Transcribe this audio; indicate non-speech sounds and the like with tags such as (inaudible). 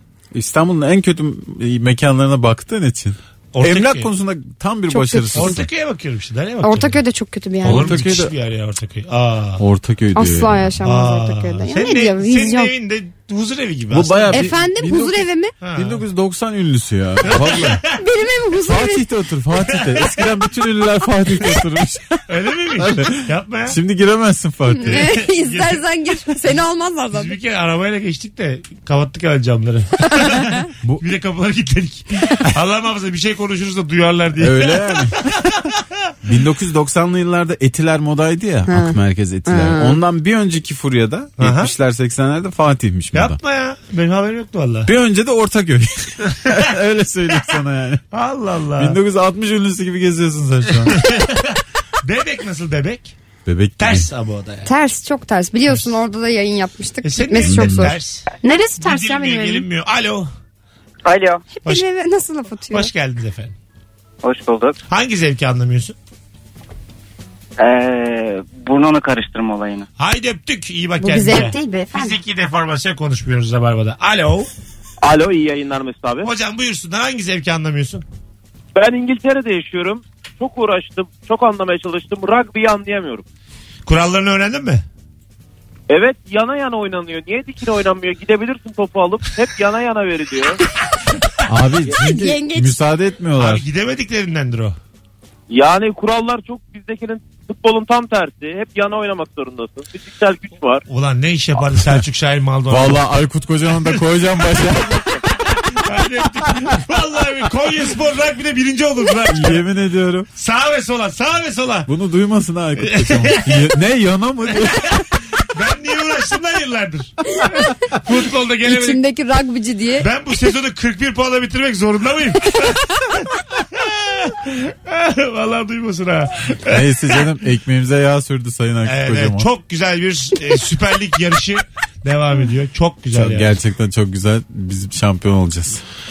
İstanbul'un en kötü mekanlarına baktığın için Ortaköy. emlak konusunda tam bir Çok başarısız. Ortaköy'e bakıyorum işte. Nereye bakıyorum? Ortaköy de çok kötü bir yer. Olur mu? Ortaköy'de- Müthiş bir yer ya Ortaköy. Aa. Ortaköy diyor. Asla ya. yaşanmaz Aa. Ortaköy'de. Ya ne senin, diyor? ev, senin Vizyon. evin de huzur evi gibi Bu aslında. bayağı bir- Efendim bir- huzur evi mi? Ha. 1990 ünlüsü ya. Vallahi. Benim evim (laughs) huzur evi. Fatih'te otur Fatih'te. Eskiden bütün ünlüler Fatih'te oturmuş. Öyle miymiş? Yapma ya. Şimdi giremezsin Fatih'e. (laughs) İstersen gir. Seni almazlar Biz zaten. bir kere arabayla geçtik de kapattık öyle camları. (laughs) Bu- Bir de kapıları kilitledik. (laughs) Allah muhafaza bir şey konuşuruz da duyarlar diye. (laughs) Öyle yani. 1990'lı yıllarda etiler modaydı ya. Ak merkez etiler. Ondan bir önceki furyada Aha. 70'ler 80'lerde Fatih'miş moda. Yapma ya. Benim haberim yoktu valla. Bir önce (laughs) de Ortaköy. Öyle söyleyeyim sana yani. Allah Allah. 1960 ünlüsü gibi geziyorsun (laughs) sen şu an. Bebek nasıl bebek? Bebek gibi. Ters ama o da yani. Ters çok ters. Biliyorsun orada da yayın yapmıştık. E senin Gitmesi evin çok de zor. Ters. Neresi ters ya benim Gidilmiyor, evim? gelinmiyor. Alo. Alo. Hep Hoş- benim eve nasıl laf atıyor? Hoş geldiniz efendim. Hoş bulduk. Hangi zevki anlamıyorsun? Ee, burnunu karıştırma olayını. Haydi öptük. İyi bak Bu bir kendine. zevk değil beyefendi. Fiziki deformasyon konuşmuyoruz Rabarba'da. Alo. Alo iyi yayınlar Mesut abi. Hocam buyursunlar. Hangi zevki anlamıyorsun? Ben İngiltere'de yaşıyorum. Çok uğraştım. Çok anlamaya çalıştım. Rugby'yi anlayamıyorum. Kurallarını öğrendin mi? Evet yana yana oynanıyor. Niye dikine oynanmıyor? Gidebilirsin topu alıp hep yana yana veriliyor. Abi çünkü Yengeç. müsaade etmiyorlar. Abi gidemediklerindendir o. Yani kurallar çok bizdekinin futbolun tam tersi. Hep yana oynamak zorundasın. Fiziksel güç var. Ulan ne iş yapardı Selçuk Şahin Maldon? Vallahi Aykut Kocaman da koyacağım (laughs) başa. Haydi öptük. Vallahi bir Konya Spor bir de birinci olurdu. lan. Yemin ediyorum. sağa ve sola sağa ve sola. Bunu duymasın ha Aykut (laughs) Kocaman. Ye- ne yana mı? Ben niye uğraştım lan yıllardır? Futbolda gelemedik. İçimdeki rugbyci diye. Ben bu sezonu 41 puanla bitirmek zorunda mıyım? (laughs) Vallahi duymasın ha. Neyse canım ekmeğimize yağ sürdü Sayın Aykut Evet, Kocaman. evet, çok güzel bir e, Süper Lig yarışı devam ediyor. Çok güzel Çok- yani. Gerçekten çok güzel. Biz şampiyon olacağız.